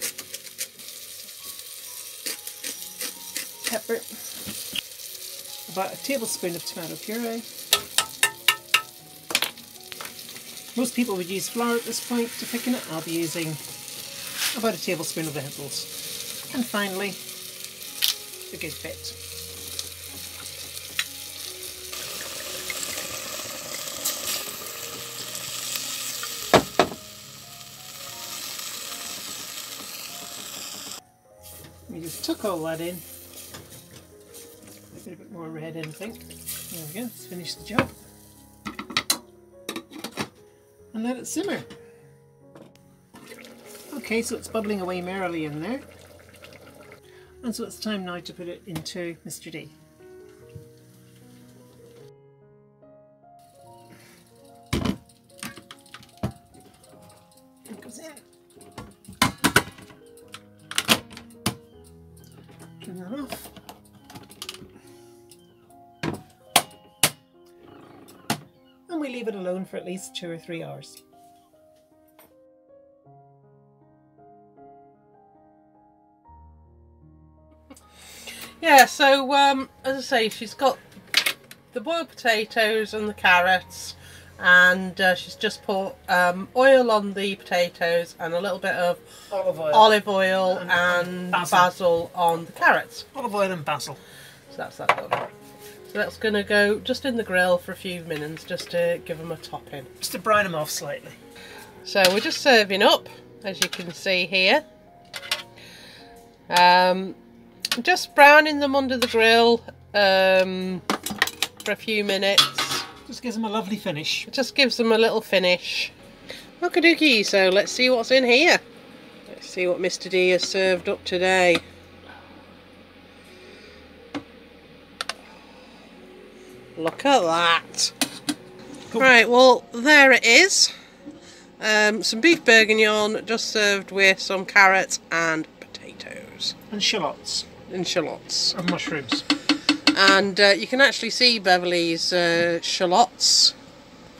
Pepper. About a tablespoon of tomato puree. Most people would use flour at this point to thicken it. I'll be using about a tablespoon of lentils. And finally, a good bit. Just took all that in. A bit more red in, I think. There we go, let's finish the job. And let it simmer. Okay, so it's bubbling away merrily in there. And so it's time now to put it into Mr. D. we leave it alone for at least two or three hours. Yeah, so um, as I say, she's got the boiled potatoes and the carrots, and uh, she's just put um, oil on the potatoes and a little bit of Olive oil. olive oil And- and, and basil. basil. on the carrots. Olive oil and basil. So that's that done. So that's going to go just in the grill for a few minutes just to give them a topping. Just to brown them off slightly. So we're just serving up, as you can see here. Um, just browning them under the grill um, for a few minutes. Just gives them a lovely finish. It just gives them a little finish. Okie dokie, so let's see what's in here. Let's See what Mr D has served up today. Look at that. Right, well, there it is. Um, some beef bourguignon just served with some carrots and potatoes And shallots and shallots. and mushrooms. And uh, you can actually see Beverly's uh, shallots.